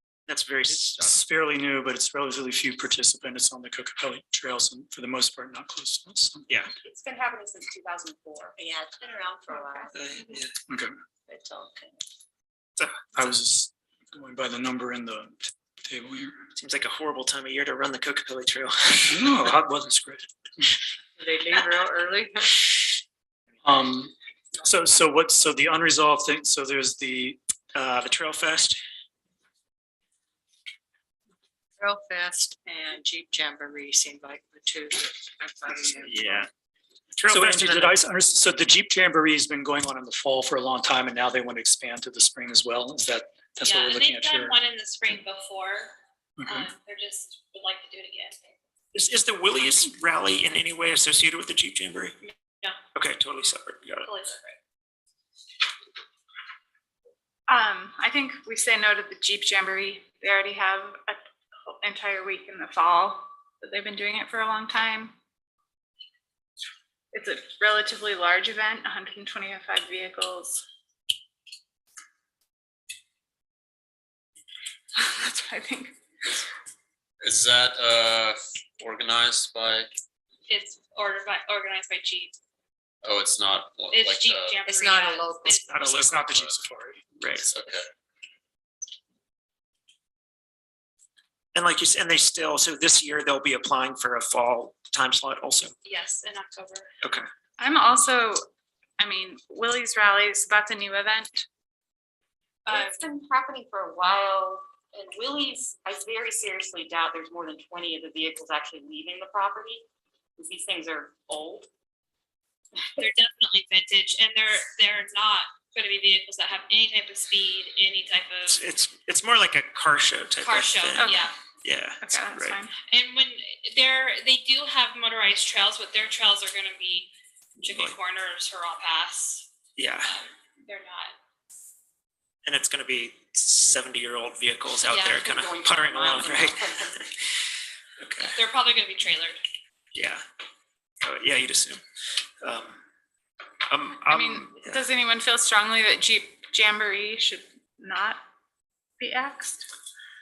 That's very, s- it's fairly new, but it's relatively few participants. It's on the Cocopelli Trails and for the most part, not close to us. yeah. It's been happening since two thousand four. Yeah, it's been around for a while. uh, yeah. Okay, It's okay. I was just going by the number in the table here. Seems like a horrible time of year to run the Cocopelli Trail. No, that wasn't scripted. They leave real early. Um, so, so what, so the unresolved thing, so there's the, Uh, the Trail Fest, Trail Fest and Jeep Jamboree seem like the two. that I'm finding them. yeah. Trail so Fest Andrew, and then did I, s- under- so the Jeep Jamboree has been going on in the fall for a long time and now they want to expand to the spring as well? Is that, that's what Yeah, we're and looking they've at done here? one in the spring before, Okay. um, they're just, would like to do it again. Is, is the Willie's rally in any way associated with the Jeep Jamboree? No. Okay, totally separate. Got it. Totally separate. Um, I think we say no to the Jeep Jamboree. They already have a whole entire week in the fall, but they've been doing it for a long time. It's a relatively large event, hundred and twenty-five vehicles. That's what I think. Is that uh organized by, It's ordered by, organized by Jeep. oh, it's not like It's Jeep the, Jamboree. It's not a yeah. local. It's- Not a So It's local, not the Jeep but- Safari. Right. okay. And like you said, and they still, so this year they'll be applying for a fall time slot also. Yes, in October. I'm also, I mean, Willie's Rallies, that's a new event. Uh, It's been happening for a while, and Willie's, I very seriously doubt there's more than twenty of the vehicles actually leaving the property, because these things are old. they're definitely vintage and they're, they're not gonna be vehicles that have any type of speed, any type It's, of it's, it's more like a car show type of car show, thing. Okay. yeah. Yeah. Okay, that's right. fine. And when they're, they do have motorized trails, but their trails are gonna be chicken Like- corners, Hurrah Pass. Yeah, They're not and it's gonna be seventy-year-old vehicles out Yeah, there it's kind of going puttering miles around, an right? hour. Okay, They're probably gonna be trailered. yeah. Oh, Yeah, you'd assume. Um, um, I um, mean, yeah. does anyone feel strongly that Jeep Jamboree should not be axed?